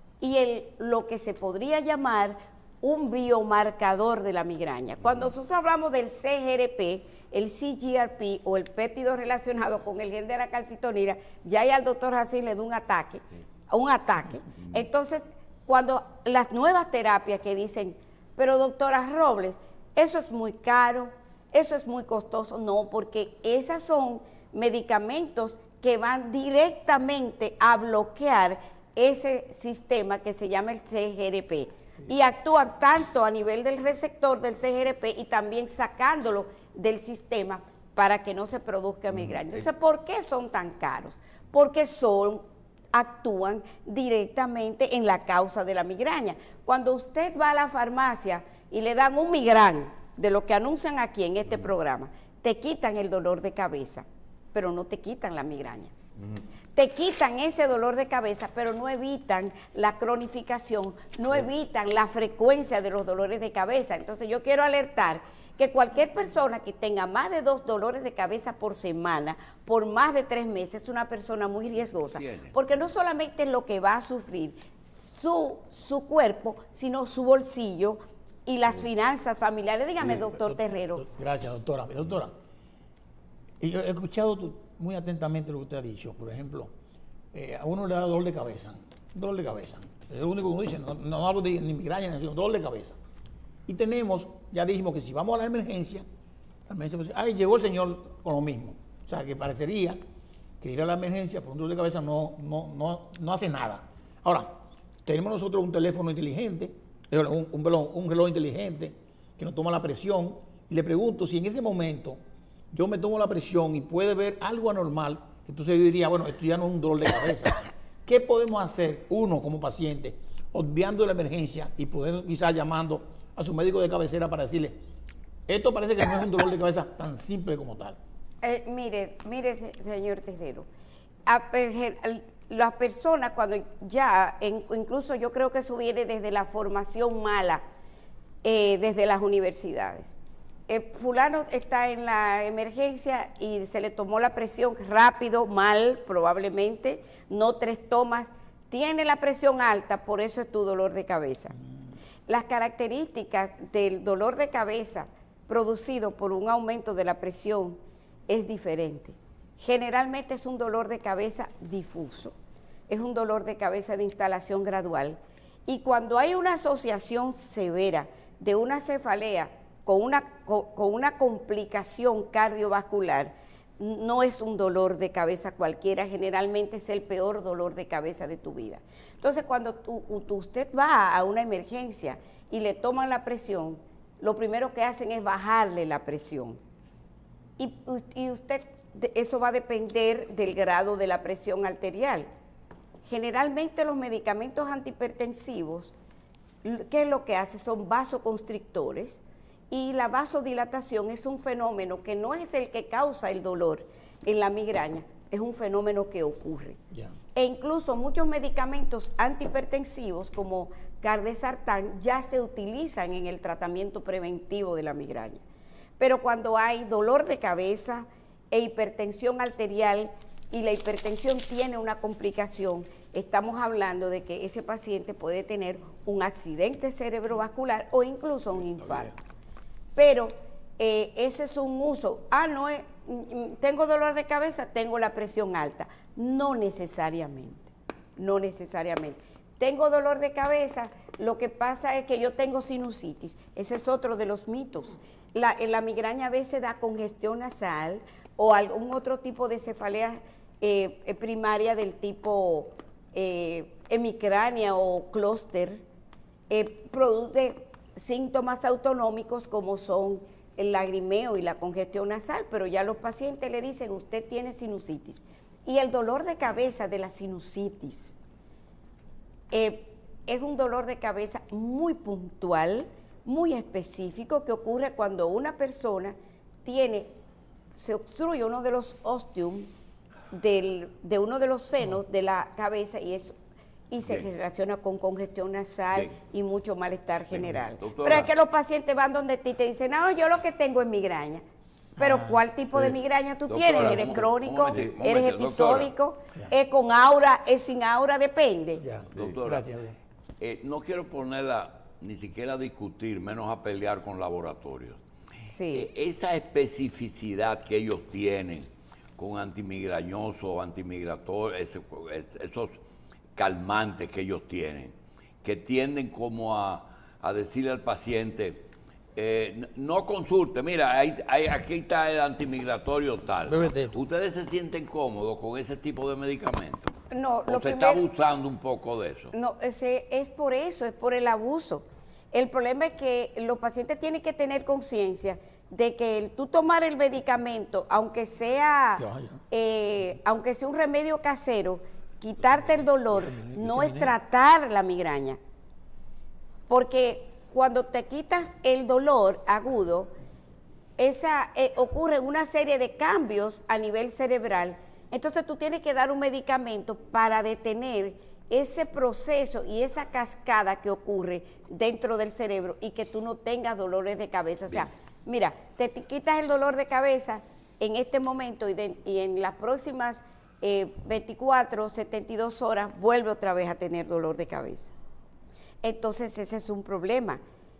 y el, lo que se podría llamar un biomarcador de la migraña. Cuando nosotros hablamos del CGRP, el CGRP o el péptido relacionado con el gen de la calcitonina, ya al doctor Jacín le da un ataque, un ataque. Entonces, cuando las nuevas terapias que dicen, pero doctora Robles, eso es muy caro, eso es muy costoso, no, porque esos son medicamentos que van directamente a bloquear ese sistema que se llama el CGRP y actúan tanto a nivel del receptor del CGRP y también sacándolo del sistema para que no se produzca migraña. Entonces, ¿por qué son tan caros? Porque son actúan directamente en la causa de la migraña. Cuando usted va a la farmacia y le dan un migrán, de lo que anuncian aquí en este programa, te quitan el dolor de cabeza, pero no te quitan la migraña. Te quitan ese dolor de cabeza, pero no evitan la cronificación, no evitan la frecuencia de los dolores de cabeza. Entonces yo quiero alertar que cualquier persona que tenga más de dos dolores de cabeza por semana, por más de tres meses, es una persona muy riesgosa. Porque no solamente es lo que va a sufrir su, su cuerpo, sino su bolsillo y las finanzas familiares. Dígame, doctor Terrero. Gracias, doctora. Doctora, yo he escuchado muy atentamente lo que usted ha dicho. Por ejemplo, eh, a uno le da dolor de cabeza. Dolor de cabeza. Es lo único que uno dice. No, hablo de ni migraña, sino dolor de cabeza. Y tenemos, ya dijimos que si vamos a la emergencia, la emergencia ay, llegó el señor con lo mismo. O sea, que parecería que ir a la emergencia por un dolor de cabeza no, no, no, no hace nada. Ahora, tenemos nosotros un teléfono inteligente, un, un, reloj inteligente que nos toma la presión y le pregunto si en ese momento yo me tomo la presión y puede ver algo anormal, entonces yo diría, bueno, esto ya no es un dolor de cabeza. ¿Qué podemos hacer uno como paciente, obviando la emergencia y poder quizás llamando a su médico de cabecera para decirle, esto parece que no es un dolor de cabeza tan simple como tal. Eh, mire, mire, señor Terrero, las personas cuando ya, incluso yo creo que eso viene desde la formación mala, eh, desde las universidades. Eh, fulano está en la emergencia y se le tomó la presión rápido, mal probablemente, no tres tomas, tiene la presión alta, por eso es tu dolor de cabeza. Las características del dolor de cabeza producido por un aumento de la presión es diferente. Generalmente es un dolor de cabeza difuso, es un dolor de cabeza de instalación gradual. Y cuando hay una asociación severa de una cefalea con una, con una complicación cardiovascular, no es un dolor de cabeza cualquiera, generalmente es el peor dolor de cabeza de tu vida. Entonces, cuando usted va a una emergencia y le toman la presión, lo primero que hacen es bajarle la presión. Y, usted, eso va a depender del grado de la presión arterial. Generalmente los medicamentos antihipertensivos, ¿qué es lo que hace? Son vasoconstrictores y la vasodilatación es un fenómeno que no es el que causa el dolor en la migraña, es un fenómeno que ocurre. E incluso muchos medicamentos antihipertensivos como cardesartán ya se utilizan en el tratamiento preventivo de la migraña. Pero cuando hay dolor de cabeza e hipertensión arterial y la hipertensión tiene una complicación, estamos hablando de que ese paciente puede tener un accidente cerebrovascular o incluso un infarto pero eh, ese es un uso. Ah, no, mm, tengo dolor de cabeza, tengo la presión alta. No necesariamente, no necesariamente. Tengo dolor de cabeza, lo que pasa es que yo tengo sinusitis. Ese es otro de los mitos. La, la migraña a veces da congestión nasal o algún otro tipo de cefalea eh, eh, primaria del tipo hemicrania o clúster. produce síntomas autonómicos como son el lagrimeo y la congestión nasal, pero ya los pacientes le dicen, usted tiene sinusitis. Y el dolor de cabeza de la sinusitis eh, es un dolor de cabeza muy puntual, muy específico, que ocurre cuando una persona tiene, se obstruye uno de los ostium del, de uno de los senos de la cabeza y eso y se relaciona con congestión nasal y mucho malestar general. Pero es que los pacientes van donde ti y te dicen, no, yo lo que tengo es migraña. Pero ah, ¿cuál tipo de migraña tú tienes? ¿Eres crónico? ¿Eres episódico? ¿Es con aura? ¿Es sin aura? Depende. doctora, eh, no quiero ponerla ni siquiera a discutir, menos a pelear con laboratorios. Sí. Eh, esa especificidad que ellos tienen con antimigrañosos, antimigratorios, esos calmantes que ellos tienen, que tienden como a, a decirle al paciente, eh, no consulte, mira, aquí está el antimigratorio tal. ¿Ustedes se sienten cómodos con ese tipo de medicamentos? No, ¿O se está abusando un poco de eso? No, ese, es por eso, es por el abuso. El problema es que los pacientes tienen que tener conciencia de que el, tú tomar el medicamento, aunque sea, eh, aunque sea un remedio casero, quitarte el dolor no es tratar la migraña. Porque cuando te quitas el dolor agudo, esa, eh, ocurre una serie de cambios a nivel cerebral. Entonces tú tienes que dar un medicamento para detener ese proceso y esa cascada que ocurre dentro del cerebro y que tú no tengas dolores de cabeza. O sea, mira, te, quitas el dolor de cabeza en este momento y, en las próximas 24, eh, 72 horas vuelve otra vez a tener dolor de cabeza entonces ese es un problema.